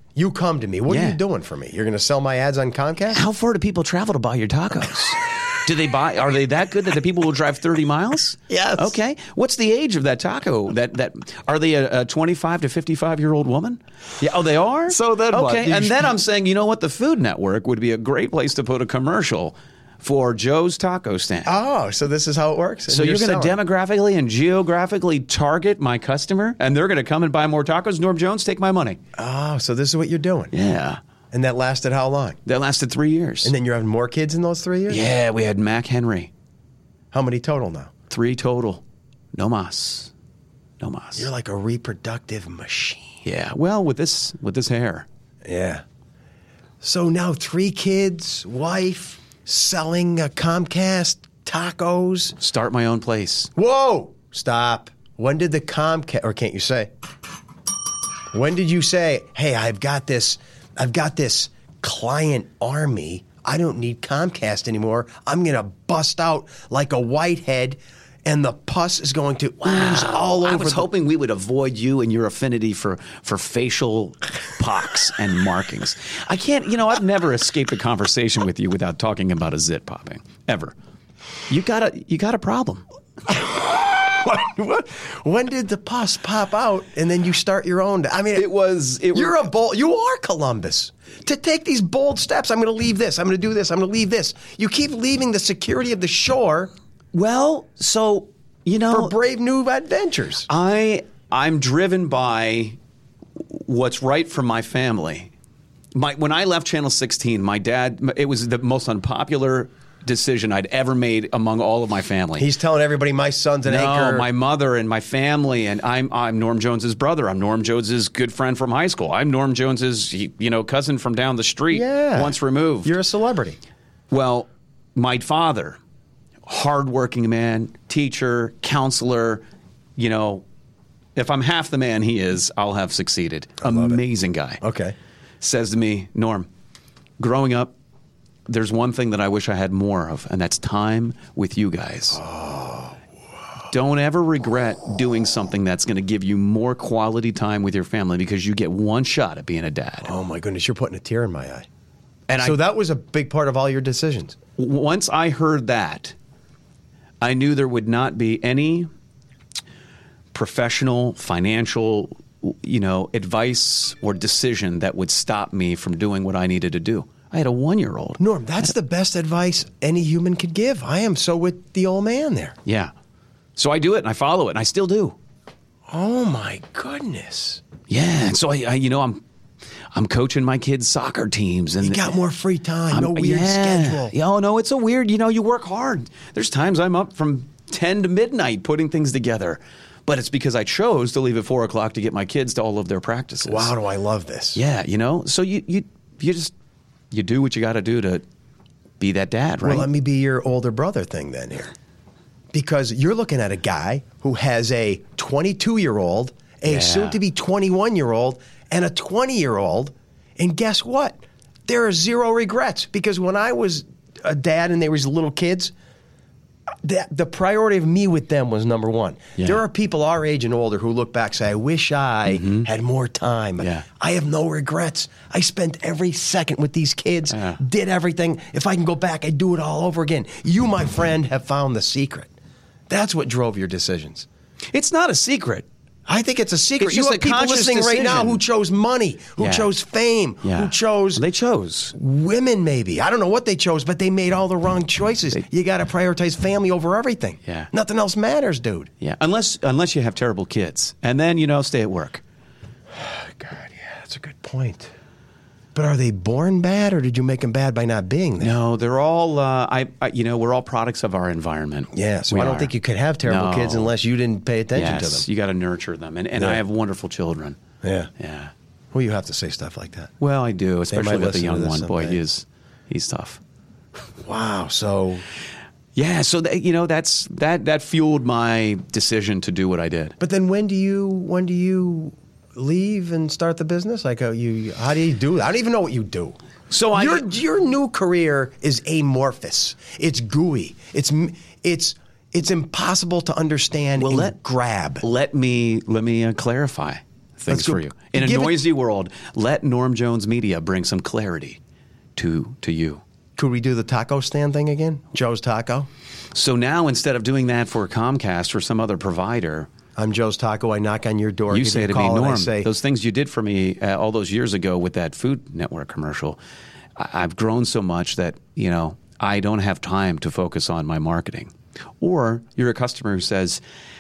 You come to me. What are Yeah. you doing for me? You're going to sell my ads on Comcast? how far do people travel to buy your tacos? do they buy? Are they that good that the people will drive thirty miles? Yes. Okay. What's the age of that taco? That that are they a, a twenty-five to fifty-five year old woman? Yeah. Oh, they are. So then okay. what? You- And then I'm saying, you know what? The Food Network would be a great place to put a commercial for Joe's Taco Stand. Oh, so this is how it works. so you're, going to demo. demographically and geographically target my customer, and they're going to come and buy more tacos. Norm Jones, take my money. Oh, so this is what you're doing. Yeah. And that lasted how long? That lasted three years. And then you're having more kids in those three years. yeah, we had Mac Henry. How many total now? Three total. No mas. No mas. You're like a reproductive machine. yeah. Well, with this with this hair. Yeah. So now three kids, wife, selling a Comcast tacos. Start my own place. Whoa! Stop. When did the Comcast, or can't you say? When did you say, hey, I've got this, I've got this client army. I don't need Comcast anymore. I'm going to bust out like a whitehead and the pus is going to ooze all over I was the- hoping we would avoid you and your affinity for for facial pox and markings. I can't, you know, I've never escaped a conversation with you without talking about a zit popping ever. You got a you got a problem. what, what, when did the pus pop out and then you start your own? I mean, It was- it you're was- a bold. You are Columbus. To take these bold steps, I'm going to leave this. I'm going to do this. I'm going to leave this. You keep leaving the security of the shore Well, so you know, for brave new adventures. I I'm driven by what's right for my family. My when I left Channel 16, my dad it was the most unpopular decision I'd ever made among all of my family. He's telling everybody my son's an no, anchor. my mother and my family, and I'm I'm Norm Jones's brother. I'm Norm Jones's good friend from high school. I'm Norm Jones's you know cousin from down the street. yeah. once removed. You're a celebrity. Well, my father, hardworking man, teacher, counselor, you know, if I'm half the man he is, I'll have succeeded. Amazing guy. Okay. Says to me, Norm, growing up, there's one thing that I wish I had more of, and that's time with you guys. Don't ever regret doing something that's going to give you more quality time with your family because you get one shot at being a dad. Oh my goodness, you're putting a tear in my eye. And so I, that was a big part of all your decisions. once I heard that, I knew there would not be any professional, financial, you know, advice or decision that would stop me from doing what I needed to do. I had a one-year-old. Norm, that's the best advice any human could give. I am so with the old man there. Yeah. So I do it and I follow it and I still do. Oh my goodness. Yeah. And so I, I you know, I'm I'm coaching my kids' soccer teams and You got more free time, no I'm- weird yeah. schedule. Yeah, oh no, it's a weird. You know, you work hard. There's times I'm up from ten to midnight putting things together, but it's because I chose to leave at four o'clock to get my kids to all of their practices. Wow, do I love this. Yeah, you know. So you you you just you do what you got to do to be that dad, right? Well, let me be your older brother thing then here. Because you're looking at a guy who has a 22 year old, a Yeah. soon to be 21 year old, and a 20 year old. And guess what? There are zero regrets because when I was a dad and they was little kids, the, the priority of me with them was number one. Yeah. There are people our age and older who look back and say, I wish I had more time. Mm-hmm. Yeah. I have no regrets. I spent every second with these kids, Yeah. did everything. If I can go back, I'd do it all over again. You, my friend, have found the secret. That's what drove your decisions. it's not a secret. I think it's a secret. It's you just have a people conscious listening right now decision. who chose money, who Yeah. chose fame, who chose They chose. women, maybe. I don't know what they chose, but they made all the wrong choices. you got to prioritize family over everything. Yeah. Nothing else matters, dude. Yeah, unless unless you have terrible kids, and then you know stay at work. God, yeah, that's a good point. But are they born bad, or did you make them bad by not being there? No, they're all. Uh, I, I you know we're all products of our environment. Yeah, so We I don't are. think you could have terrible No. kids unless you didn't pay attention yes, to them. you got to nurture them, and, and Yeah. I have wonderful children. Yeah. Yeah. Well, you have to say stuff like that. Well, I do, especially with the listen to young this one. Boy, someday. he is he's tough. Wow. So, Yeah, so that, you know that's that that fueled my decision to do what I did. but then when do you when do you leave and start the business? Like, uh, you how do you do? that? I don't even know what you do. So I- your your new career is amorphous. It's gooey. It's m- it's it's impossible to understand Well, and let- grab. Let me let me uh, clarify Let's things go- for you. In a give it- noisy world, let Norm Jones Media bring some clarity to to you. Could we do the taco stand thing again? Joe's Taco. So now instead of doing that for Comcast or some other provider, I'm Joe's Taco. I knock on your door. you give say a to me, call, and I Norm, say, those things you did for me uh, all those years ago with that Food Network commercial, I- I've grown so much that you know I don't have time to focus on my marketing. Or you're a customer who says,